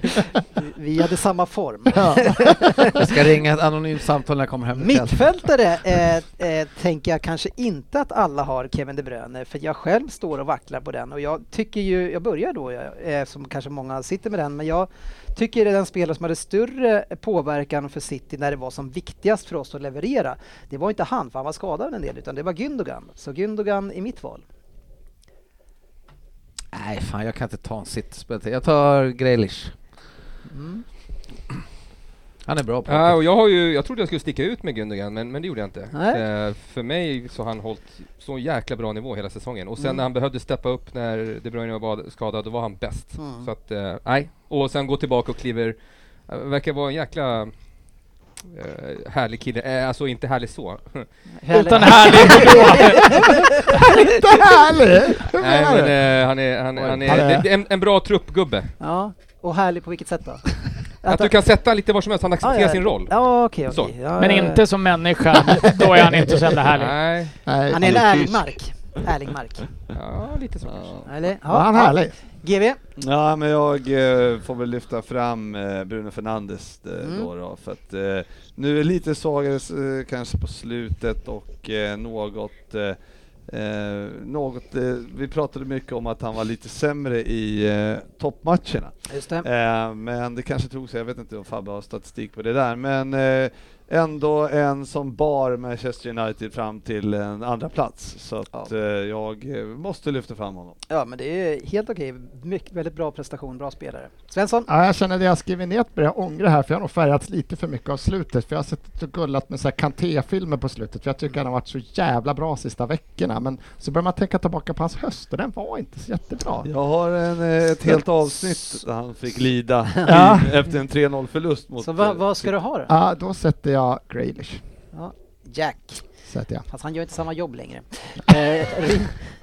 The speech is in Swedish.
Vi hade samma form. Jag ska ringa ett anonymt samtal när jag kommer hem ikväll. Mittfältare eh, eh, tänker jag kanske inte att alla har Kevin De Bruyne för jag själv står och vacklar på den och jag tycker ju, jag börjar då jag, eh, som kanske många sitter med den, men jag tycker det är den spelare som hade större påverkan för City när det var som viktigast för oss att leverera. Det var inte han, för han var skadad en del, utan det var Gündogan. Så Gündogan i mitt val. Nej, fan jag kan inte ta en sittspel till. Jag tar Grealish. Han är bra på Ja, och jag, har ju, jag trodde jag skulle sticka ut med Gundogan, men, men det gjorde jag inte. Nej. Eh, för mig så har han hållit så jäkla bra nivå hela säsongen. Och sen Mm. när han behövde steppa upp när De Bruyne var bad- skadad, då var han bäst. Mm. Så att, eh, nej. Och sen gå tillbaka och kliver, eh, verkar vara en jäkla eh, härlig kille. Eh, alltså inte härlig så. Härlig. Utan härlig! Inte härlig? Hur Nej menar du? men eh, han är, han, han Han är, är- det- en, en bra truppgubbe. Ja, och härlig på vilket sätt då? Att du kan sätta lite var som helst, han accepterar sin roll. Ja, okej. Så. okej. Ja, Men ja, ja. inte som människa, då är han inte så jävla härlig. Nej. Han är en ärlig mark. Ärlig mark. Ja, lite så Eller? Var han härlig? GV? Ja, men jag eh, får väl lyfta fram eh, Bruno Fernandes eh, Mm. då, då för att eh, nu är lite svagare eh, kanske på slutet och eh, något eh, eh, något, eh, vi pratade mycket om att han var lite sämre i eh, toppmatcherna. Just det. Eh, men det kanske tog sig, jag vet inte om Fabbe har statistik på det där, men eh, ändå en som bar Manchester United fram till en andra plats Så att eh, jag eh, måste lyfta fram honom. Ja, men det är helt okej. Mycket, väldigt bra prestation, bra spelare. Svensson? Ja, jag känner det jag skrivit ner börjar ångra här, för jag har nog färgats lite för mycket av slutet. För jag har suttit och gullat med så här Kanté-filmer på slutet, för jag tycker han har varit så jävla bra sista veckorna. Men så börjar man tänka tillbaka på hans höst, och den var inte så jättebra. Jag har en, eh, ett helt avsnitt där han fick lida Ja. i, efter en 3-0-förlust mot... eh, Så vad- vad ska du ha då? Ja, då sätter jag Grealish. Ja, Jack. Sätter jag. Fast han gör inte samma jobb längre. Eh, Rim-